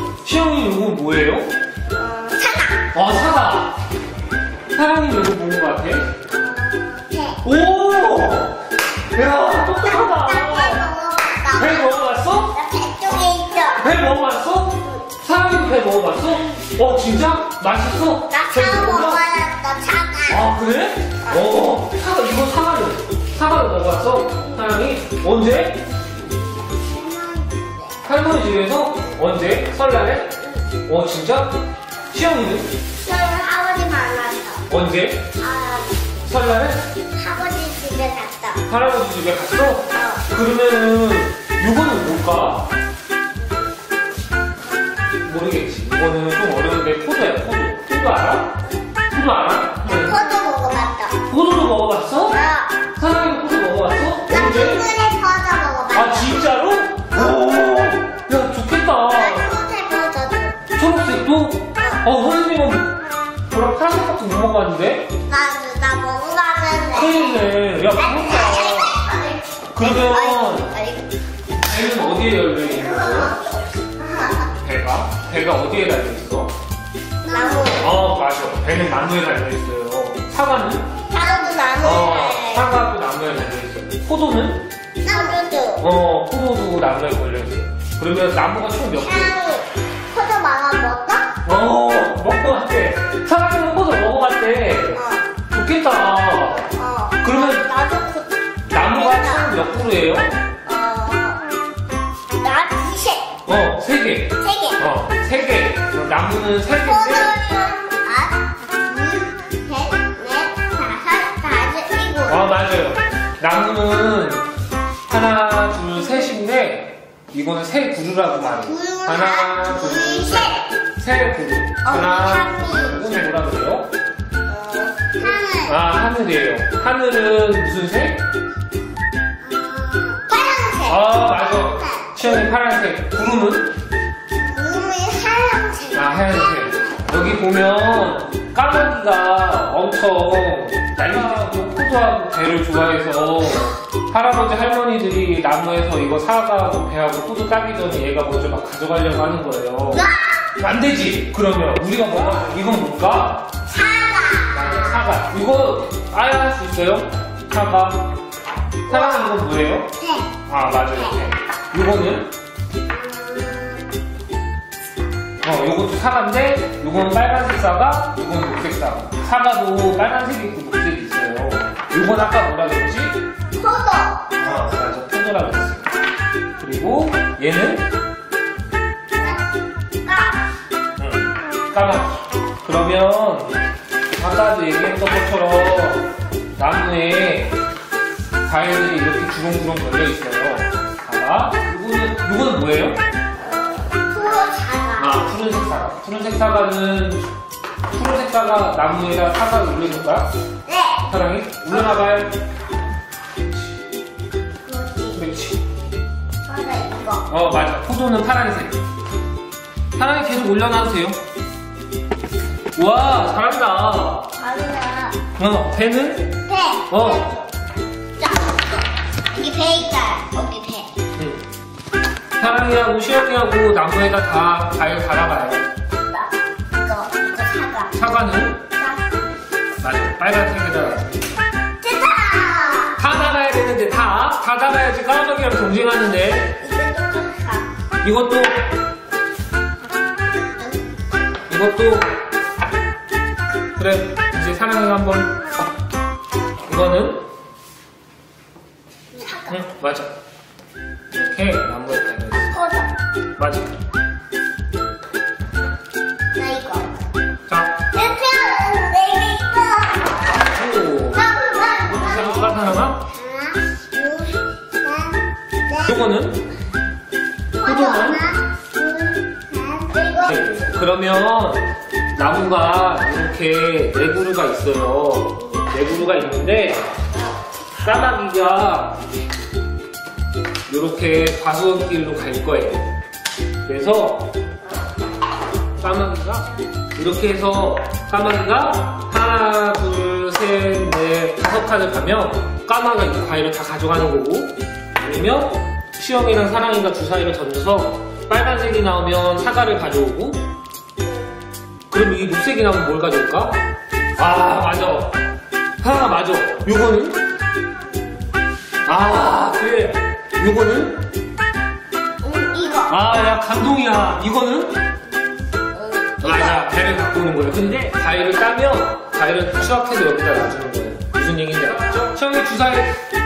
시영이 이거 뭐예요? 어, 사과. 아, 사과. 사랑이 이거 뭔거 같아? 네. 오! 야, 똑똑하다. 나배 먹어봤어? 배 쪽에 있어. 배 먹어봤어? 사랑이도 배 먹어봤어? 어, 진짜? 맛있어? 나배 사과. 아, 그래? 어, 사과, 이거 사과를, 사과를 먹어봤어? 사랑이? 언제? 할머니 집에서? 언제? 설날에? 어, 진짜? 시영이는? 저는 아버지 만났어. 언제? 아, 설날에? 아버지 집에 갔어. 할아버지 집에 갔어? 어. 그러면은 이거는 뭘까? 모르겠지. 이거는 좀 어려운데 포도야 포도. 포도 알아? 포도 알아? 네. 포도 먹어봤어. 포도도 먹어봤어? 어. 사랑이 포도 먹어봤어? 나 언제? 푸근에 포도 먹어봤어. 아 진짜 먹어봤는데? 나, 나 먹어봤는데. 큰일이네. 야 부럽다. 그러면. 배는 어디에 열려 있는 거야? 배가? 배가 어디에 달려 있어? 나무. 어 맞아 배는 나무에 달려 있어요 사과는? 사과도 나무에. 어 사과도 나무에 달려 있어요 포도는? 나무도. 어 포도도 나무에 걸려 있어요 그러면 나무가 총 몇 개? 사랑이 포도 많아 먹어? 어 그루예요? 어. 나. 어세 개. 세 개. 어 세 개. 그럼 나무는 세 개인데 포도는 아. 어 맞아요 나무는 하나 둘 셋인데 이거는 세 그루라고 말해 둘, 하나 둘, 셋. 둘셋 그루 어, 하나. 이건 뭐라 그래요? 어, 하늘. 아 하늘이에요 하늘은 무슨 색? 아 맞아 시연이 파란색 구름은? 구름이 하얀색. 아 하얀색 여기 보면 까마귀가 엄청 날리고 포도하고 배를 좋아해서 할아버지 할머니들이 나무에서 이거 사과하고 배하고 포도 따기 전에 얘가 먼저 막 가져가려고 하는 거예요 안 되지 그러면 우리가 먹어 이건 뭘까? 사과. 사과 이거 아야 할 수 있어요? 사과 사과는 이건 뭐예요? 네. 아 맞아요 네. 이거는 어, 요것도 사과인데, 요건 빨간색 사과, 요건 녹색 사과. 사과도 빨간색이 있고 녹색이 있어요. 요건 아까 뭐라 그랬지? 포도. 아, 맞아. 포도라고 그랬어요. 그리고 얘는, 까. 응, 까마귀. 그러면, 아까도 얘기했던 것처럼, 나무에 과일들이 이렇게 주렁주렁 걸려 있어요. 봐봐. 요거는, 요거는 뭐예요? 포도 사과. 아, 푸른색 사과. 푸른색 사과는 푸른색 사과 나무에다 사과를 올려놓을까? 네. 사랑이? 올려놔봐요. 그렇지. 그렇지. 맞아, 이거. 어, 맞아. 포도는 파란색. 사랑이 계속 올려놔도 돼요. 와, 잘한다. 아니야. 어, 배는? 배. 어. 자, 여기 배 있다. 여기 배. 응. 사랑이하고 시영이하고 나무에다 다 과일 달아봐요. 나. 이거, 이거 사과. 사과는? 자, 맞아. 빨간색에다. 됐다! 다 달아야 되는데, 다? 다 달아야지 까마귀랑 경쟁하는데. 이거 또 사과. 이것도 이것도 그래 이제 사랑이가 한번 이거는 맞아 이렇게 나무에 달려있어 포도. 맞아 나 이거. 자 이렇게 하면 네개 있어. 오. 하나, 이거 누가 하나 둘, 셋, 넷. 이거는 포도? 하나, 둘, 셋, 이거. 네. 그러면 나무가 이렇게 네 그루가 있어요 네 그루가 있는데 까마귀가 이렇게 과수원길로 갈 거예요. 그래서 까마귀가 이렇게 해서 까마귀가 하나, 둘, 셋, 넷, 다섯 칸을 가면 까마귀가 이 과일을 다 가져가는 거고 아니면 시영이랑 사랑이가 주사위를 던져서 빨간색이 나오면 사과를 가져오고 그럼 이 녹색이 나오면 뭘 가져올까? 아 맞아 하나 맞아 요거는 아 요거는? 음, 이거. 아 야 감동이야. 이거는? 음, 이거. 맞아 배를 갖고 오는 거예요. 근데 과일을 따면 과일을 추락해서 여기다 놔주는 거예요. 무슨 얘기인지 알았죠? 시영이 주사위.